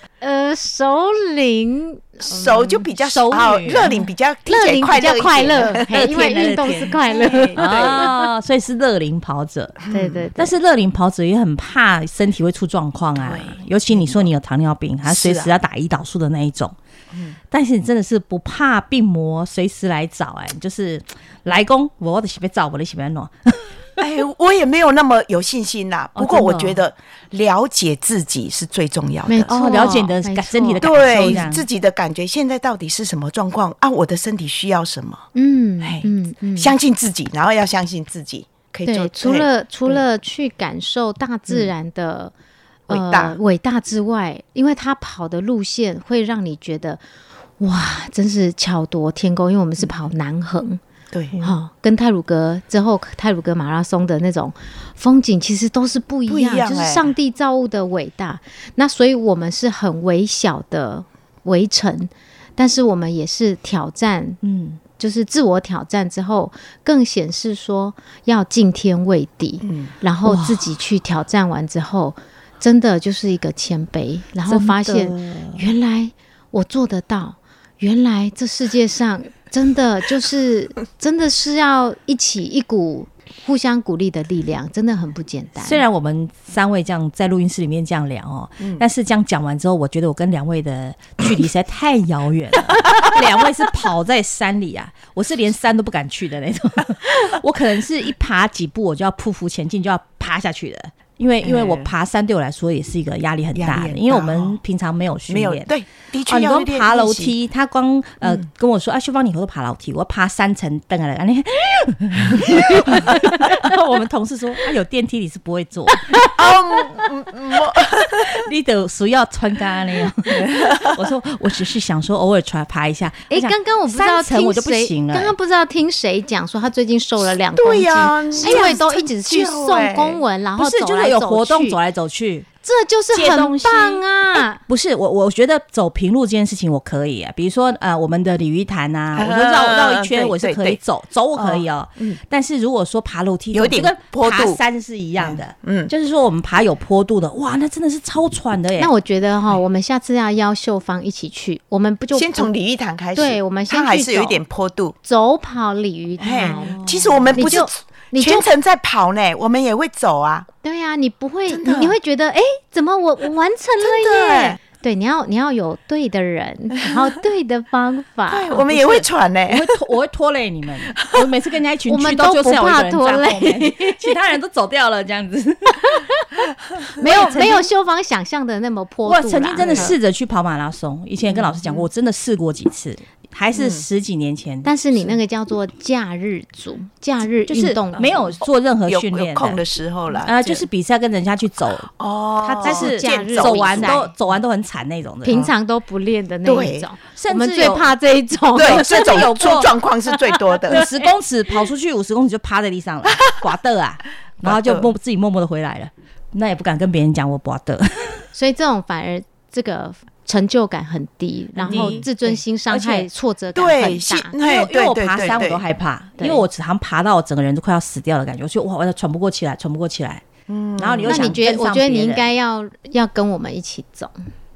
呃首领手就比较熟哦女乐龄比较听嗯乐起来龄快比较乐一快点 乐，嘿因为乐天运动乐天是快乐，啊，所以是乐龄跑者。对对，但是乐龄跑者也很怕身体会出状况啊，尤其你说你有糖尿病，还随啊时要打胰岛素的那一种。嗯但是你真的是不怕病魔随时来找哎、你就是来攻我的喜欢找我的喜欢弄，哎，我也没有那么有信心啦。哦不过真的我哦觉得了解自己是最重要没的。错，哦了解你的没感错身体的感受这对样自己的感觉，现在到底是什么状况啊？我的身体需要什么？嗯哎嗯嗯，相信自己，然后要相信自己可以做对，。除嘿了除对嗯了去感受大自然的、伟大呃、伟大之外，因为他跑的路线会让你觉得。哇，真是巧夺天工！因为我们嗯是跑南横，对哈、跟泰鲁格之后泰鲁格马拉松的那种风景，其实都是不一不一样，样就是哎上帝造物的伟大。那所以我们是很微小的围城，但是我们也是挑战嗯，就是自我挑战之后，更显示说要敬天畏地，嗯然后自己去挑战完之后，真的就是一个谦卑，然后发现原来我做得到，原来这世界上真的就是 真的是要一起一股互相鼓励的力量，真的很不简单。虽然我们三位这样在录音室里面这样聊哦，但是这样讲完之后，我觉得我跟两位的距离实在太遥远 了。两位是跑在山里啊，我是连山都不敢去的那种。 我可能是一爬几步我就要匍匐前进，就要趴下去的。因为因为我爬山对我来说也是一嗯个压力很大压力的，很大因为我们平常没有训没有练。对，的哦，啊确你要光练爬楼练习。梯，他光呃跟我说啊，秀芳，你以后都爬楼梯，我爬三层登啊，你 我们同事说啊，有电梯你是不会坐，嗯你得需要穿干那样。我说我只是想说偶尔穿爬一下，诶，他讲刚刚我不知道三层听我就不谁行了刚刚不知道听谁讲说他最近瘦了两公对斤，呀，因为都一直去这样送子公文，然不后是走就来是有走活动去走来走去，这就是很棒啊！不是我，我觉得走平路这件事情我可以啊，比如说呃，我们的鲤鱼潭啊，我说绕绕一圈我是可以走，走我可以哦。嗯但是如果说爬楼梯，有点跟坡爬度山是一样的，嗯，就是说我们爬有坡度的，哇，那真的是超喘的耶。那我觉得哎哈，我们下次要邀秀芳一起去，我们不就先从鲤鱼潭开始，对我们先它还去是有一走点坡度。走跑鲤鱼嘿潭，，其实我们你不是就你就全程在跑呢，我们也会走啊。对呀、你不会，真你的你会觉得，哎，怎么我我完成真了的耶哎？对，你要你要有对的人， 然后对的方法。对，啊我们也会喘呢。我会拖，我会拖累你 们。我每次跟人家一群我们去，都就是不要有一怕个人拖在后累面，其他人都走掉了，这样 子。没有没有秀芳想象的那么坡我度啦。嗯曾经真的试着去跑马拉松，以前也跟老师讲过，我真的试过几次，还是十几年前，嗯但是你那个叫做假日组，假日就是运动没有做任何有训有练空的呃时候啦，啊，就是比赛跟人家去走，哦，他但是假日走比完赛都走完都很惨那种的。平常都不练的那一对种，我甚们至最有怕这一种。 对这甚至有种过出状况是最多哦五的。十公尺跑出去，五十公尺就趴在地上了， 寡的啊，然后就默自己默默的回来了，那也不敢跟别人讲我寡的，所以这种反而这个成就感很低，然后自尊心伤而害、且挫折感对，很是大。因为 嘿因为对我对爬对山我都对，害怕，因对为我常爬到我整个人都快要死掉的感觉，我就哇，我喘不过气来，喘不过气来。嗯，然后你又那想你觉跟得？上我觉得别你应人该要要跟我们一起走，